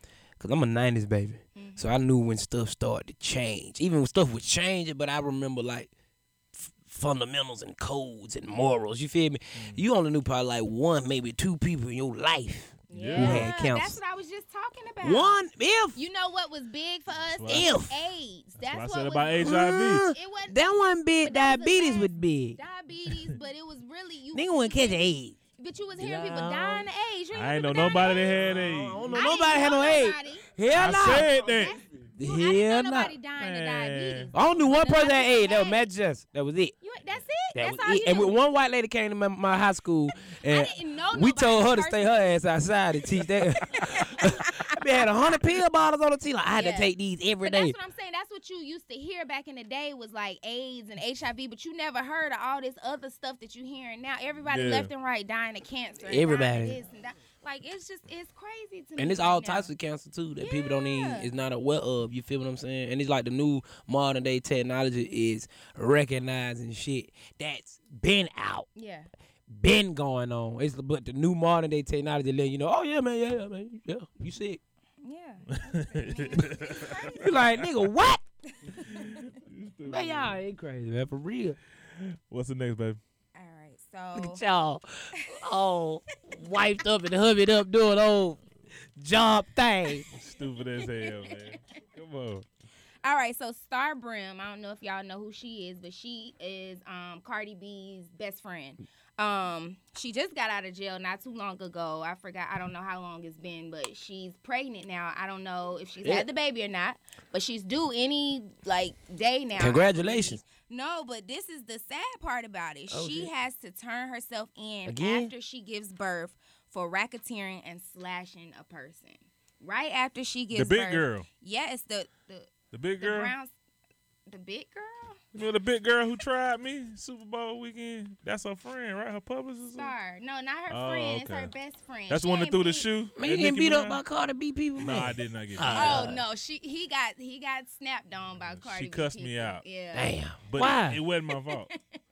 Because I'm a '90s baby, Mm-hmm. so I knew when stuff started to change. Even when stuff was changing, but I remember like f- fundamentals and codes and morals. You feel me? Mm-hmm. You only knew probably like one, maybe two people in your life. Yeah. Who had that's cancer? what I was just talking about. One if You know what was big for us? what I- It's AIDS. That's, That's what I what, said was about big. HIV. It wasn't that one big But that was the diabetes last- would be. diabetes, but it was really you. Nigga wouldn't catch AIDS. But you was hearing people No. dying of AIDS. You I ain't know hear people dying nobody of that AIDS? had I don't AIDS. know I nobody ain't had no know AIDS. nobody. Hell I no. said that. You- I didn't Hell know no. nobody dying of Man. diabetes. I only knew one But person had nobody AIDS. That was had- Matt Justice. That was it. You, that's it. That that's was all it. you And knew. when one white lady came to my, my high school, and didn't know we told her nobody to stay her ass outside and teach that. I been had a hundred pill bottles on the tea. Like I had Yeah. to take these every But day. that's what I'm saying. That's what you used to hear back in the day was like AIDS and HIV, but you never heard of all this other stuff that you hearing now. Everybody Yeah. left and right dying of cancer. and Everybody. dying of this and that. Like it's just it's crazy to me. And it's right all now. types of cancer too that people don't even Yeah. is not aware of. You feel what I'm saying? And it's like the new modern day technology is recognizing shit that's been out, yeah. been going on. It's but the new modern day technology letting you know, oh yeah man, yeah, yeah man, yeah, you sick. Yeah. You like nigga what? man, y'all ain't crazy man for real. What's the next, baby? All right. Look So at y'all all wiped up and hubbied up doing old job thing. Stupid as hell, man. Come on. all right, so Star Brim, I don't know if y'all know who she is, but she is um Cardi B's best friend. Um, she just got out of jail not too long ago. I forgot I don't know how long it's been, but she's pregnant now. I don't know if she's Yeah. had the baby or not, but she's due any like day now. Congratulations. No, but this is the sad part about it. Oh, she shit. has to turn herself in Again? after she gives birth for racketeering and slashing a person. Right after she gives The big birth. girl. Yes, the the, The big the girl. Browns the big girl? You know the big girl who tried me Super Bowl weekend. That's her friend, right? Her publicist. Star. No, not her Oh, friend. It's okay. her best friend. That's the She one that ain't threw the beat- shoe. Man, at you getting Nicki beat up Minaj? by Cardi B people, No, man. I did not get beat Ah. up. Oh no, she he got he got snapped on by Cardi. B cussed me people. out. Yeah. Damn. But Why? it wasn't my fault.